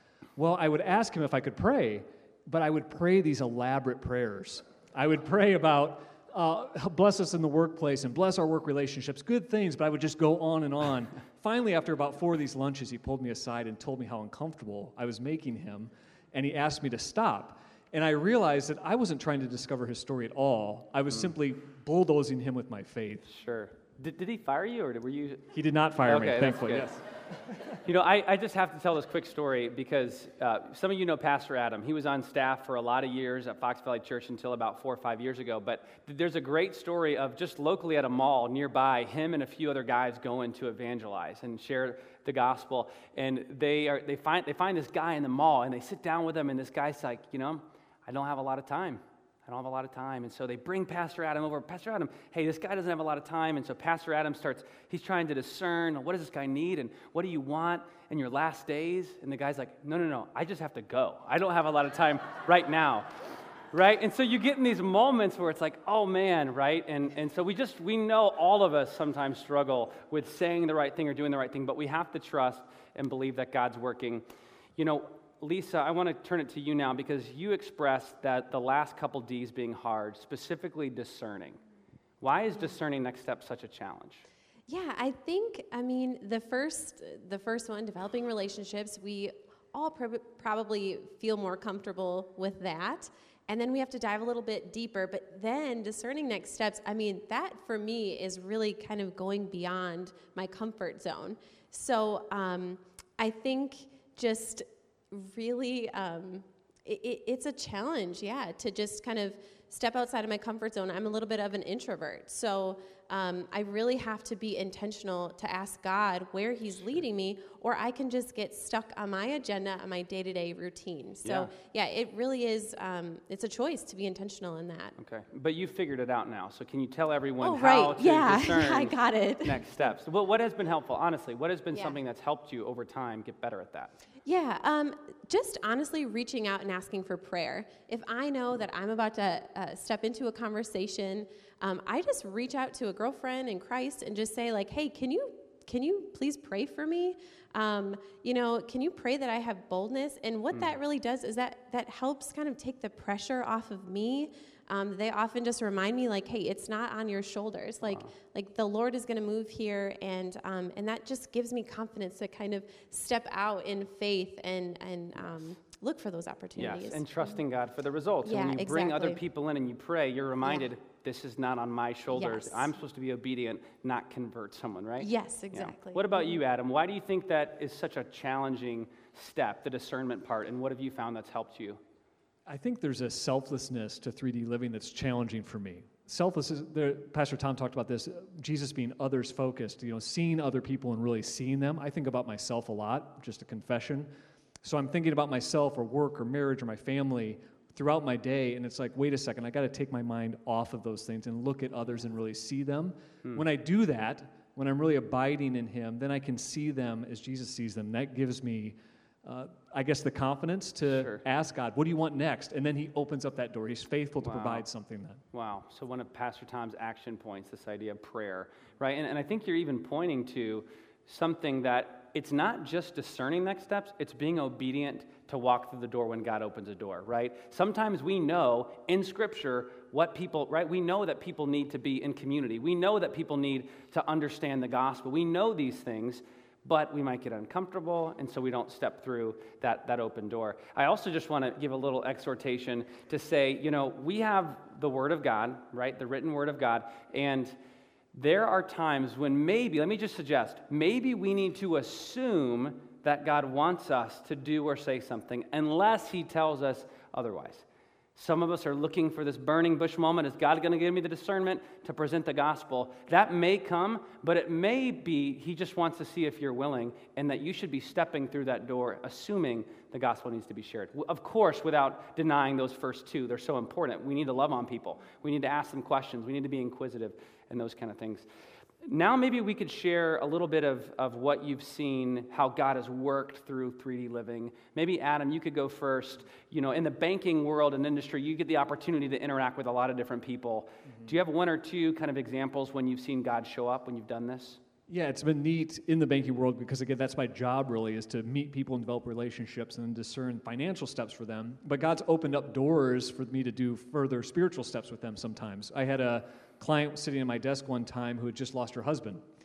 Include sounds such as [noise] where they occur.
Well, I would ask him if I could pray, but I would pray these elaborate prayers. I would pray about uh, bless us in the workplace and bless our work relationships, good things, but I would just go on and on. Finally, after about four of these lunches, he pulled me aside and told me how uncomfortable I was making him, and he asked me to stop. And I realized that I wasn't trying to discover his story at all. I was mm. simply bulldozing him with my faith. Sure. Did, did he fire you, or were you? He did not fire okay, me, thankfully. Yes. [laughs] you know, I, I just have to tell this quick story because uh, some of you know Pastor Adam. He was on staff for a lot of years at Fox Valley Church until about four or five years ago. But there's a great story of just locally at a mall nearby, him and a few other guys going to evangelize and share the gospel. And they are they find they find this guy in the mall and they sit down with him, and this guy's like, you know, I don't have a lot of time. I don't have a lot of time. And so they bring Pastor Adam over. Pastor Adam, hey, this guy doesn't have a lot of time. And so Pastor Adam starts, he's trying to discern what does this guy need and what do you want in your last days? And the guy's like, no, no, no, I just have to go. I don't have a lot of time [laughs] right now. Right? And so you get in these moments where it's like, oh man, right? And, and so we just, we know all of us sometimes struggle with saying the right thing or doing the right thing, but we have to trust and believe that God's working. You know, Lisa, I want to turn it to you now because you expressed that the last couple D's being hard, specifically discerning. Why is discerning next step such a challenge? Yeah, I think I mean the first the first one developing relationships, we all prob- probably feel more comfortable with that. And then we have to dive a little bit deeper, but then discerning next steps, I mean, that for me is really kind of going beyond my comfort zone. So um, I think just really um, it, it's a challenge yeah to just kind of step outside of my comfort zone. I'm a little bit of an introvert. So um, I really have to be intentional to ask God where He's leading me, or I can just get stuck on my agenda, on my day to day routine. So, yeah. yeah. it really is, um, it's a choice to be intentional in that. Okay. But you figured it out now. So, can you tell everyone oh, how right. to yeah. [laughs] discern I got it. next steps? Well, what has been helpful, honestly? What has been Yeah. something that's helped you over time get better at that? Yeah, um, just honestly reaching out and asking for prayer. If I know that I'm about to uh, step into a conversation, um, I just reach out to a girlfriend in Christ and just say like, "Hey, can you can you please pray for me? Um, you know, can you pray that I have boldness?" And what that really does is that that helps kind of take the pressure off of me. Um, they often just remind me like, "Hey, it's not on your shoulders. Like, like the Lord is going to move here," and um, and that just gives me confidence to kind of step out in faith and and um, look for those opportunities. Yes, and trusting God for the results. Yeah, and when you bring other people in and you pray, you're reminded this is not on my shoulders. Yes. I'm supposed to be obedient, not convert someone, right? Yes, Yeah. exactly. What about mm-hmm. you, Adam? Why do you think that is such a challenging step, the discernment part, and what have you found that's helped you? I think there's a selflessness to 3D living that's challenging for me. Selfless there, Pastor Tom talked about this. Jesus being others focused, you know, seeing other people and really seeing them. I think about myself a lot, just a confession. So I'm thinking about myself or work or marriage or my family throughout my day, and it's like, wait a second, I got to take my mind off of those things and look at others and really see them. When I do that, when I'm really abiding in Him, then I can see them as Jesus sees them. That gives me, uh, I guess, the confidence to Sure. ask God, what do you want next? And then He opens up that door. He's faithful to Wow. provide something then. Wow. So, one of Pastor Tom's action points, this idea of prayer, right? And, and I think you're even pointing to something that it's not just discerning next steps, it's being obedient to walk through the door when God opens a door, right? Sometimes we know in Scripture what people, right? We know that people need to be in community. We know that people need to understand the gospel. We know these things, but we might get uncomfortable, and so we don't step through that, that open door. I also just want to give a little exhortation to say, you know, we have the Word of God, right? The written Word of God, and there are times when maybe, let me just suggest, maybe we need to assume that God wants us to do or say something unless He tells us otherwise. Some of us are looking for this burning bush moment. Is God going to give me the discernment to present the gospel? That may come, but it may be He just wants to see if you're willing and that you should be stepping through that door, assuming the gospel needs to be shared. Of course, without denying those first two. They're so important. We need to love on people, we need to ask them questions, we need to be inquisitive, and those kind of things. Now, maybe we could share a little bit of, of what you've seen, how God has worked through 3D living. Maybe, Adam, you could go first. You know, in the banking world and industry, you get the opportunity to interact with a lot of different people. Mm-hmm. Do you have one or two kind of examples when you've seen God show up when you've done this? Yeah, it's been neat in the banking world because again, that's my job really is to meet people and develop relationships and discern financial steps for them. But God's opened up doors for me to do further spiritual steps with them sometimes. I had a client sitting at my desk one time who had just lost her husband,